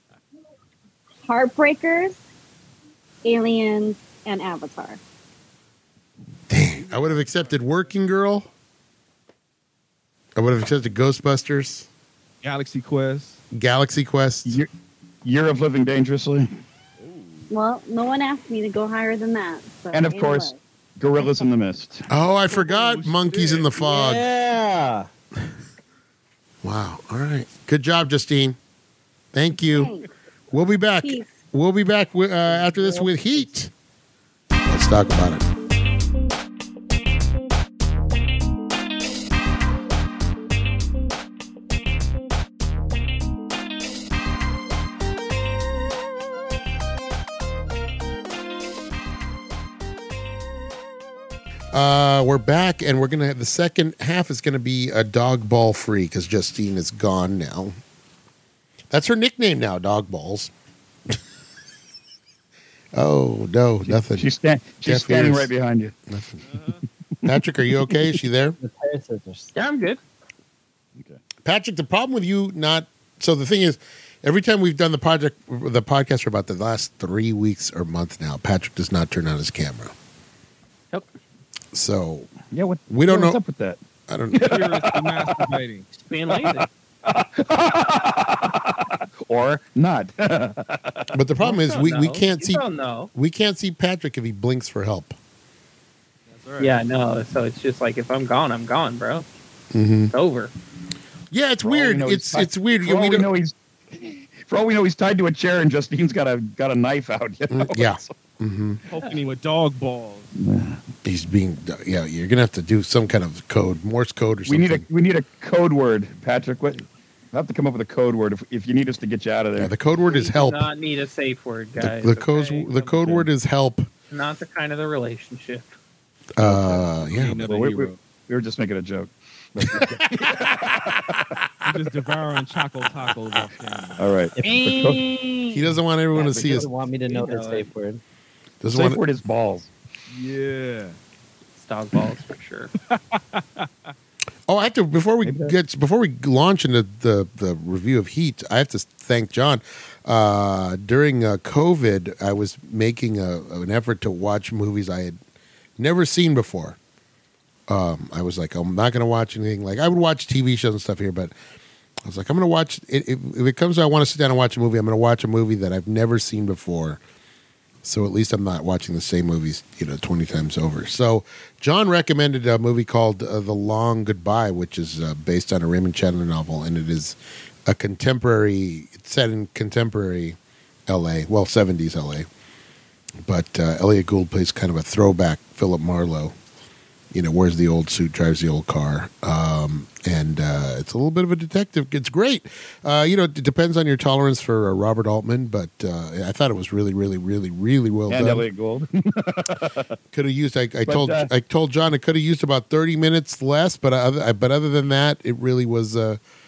Heartbreakers, Aliens, and Avatar. I would have accepted Working Girl. I would have accepted Ghostbusters, Galaxy Quest. Galaxy Quest. Year, year of Living Dangerously, Well, no one asked me to go higher than that. So and of it course, was. Gorillas in the Mist. Oh, I forgot Monkeys in the Fog. Yeah. Wow. All right. Good job, Justine. Thank you. Thanks. We'll be back. Peace. We'll be back wi- uh, after this with Heat. Let's talk about it. Uh, we're back, and we're gonna have the second half is gonna be a dog ball free because Justine is gone now. That's her nickname now, dog balls. oh no, nothing. She's, sta- Jeff she's standing Ears. right behind you. nothing. Patrick, are you okay? Is she there? The tire scissors. Yeah, I'm good. Patrick, the problem with you not so the thing is, every time we've done the project, the podcast for about the last three weeks or month now, Patrick does not turn on his camera. Yep. So Yeah, what, We don't yeah, what's know- up with that? I don't. know. Here is the masturbating. Just being lazy. Or not. But the problem is, You we, don't we know. can't You see Don't know. we can't see Patrick if he blinks for help. Yeah, no. So it's just like if I'm gone, I'm gone, bro. Mm-hmm. It's over. Yeah, it's For all we weird. know, he's it's fine. it's weird. For Yeah, all we we don't- know, he's for all we know, he's tied to a chair, and Justine's got a got a knife out. You know? Mm, yeah. Mhm. Poking me with dog balls. He's being yeah. You're gonna have to do some kind of code, Morse code or we something. need a we need a code word, Patrick. What? I'll have to come up with a code word if, if you need us to get you out of there. yeah, the code word We is do help. Not need a safe word, The, guys. the codes- okay? the code word is help. Not the kind of the relationship. Uh, Ain't yeah, Another Well, we- hero. we were just making a joke. I'm just devouring choco tacos off camera. All right. The code- he doesn't want everyone to Patrick see us. doesn't want me to know You know that it. safe word. Doesn't safe want word is balls. Yeah. It's dog balls for sure. Oh, I have to before we Maybe that- get before we launch into the the review of Heat. I have to thank John. Uh, during uh, COVID, I was making a, an effort to watch movies I had never seen before. Um, I was like, I'm not going to watch anything. Like I would watch TV shows and stuff here, but I was like, I'm going to watch it. If, if it comes, to I want to sit down and watch a movie. I'm going to watch a movie that I've never seen before. So at least I'm not watching the same movies, you know, 20 times over. So John recommended a movie called uh, The Long Goodbye, which is uh, based on a Raymond Chandler novel, and it is a contemporary, it's set in contemporary LA, well, 70s LA. But uh, Elliot Gould plays kind of a throwback Philip Marlowe. You know, wears the old suit, drives the old car, um, and uh, it's a little bit of a detective. It's great. Uh, you know, it depends on your tolerance for uh, Robert Altman, but uh, I thought it was really, really, really, really well and done Elliot Gould. could have used. I, I But, told uh, I told John I could have used about thirty minutes less, but other, I, but other than that, it really was uh,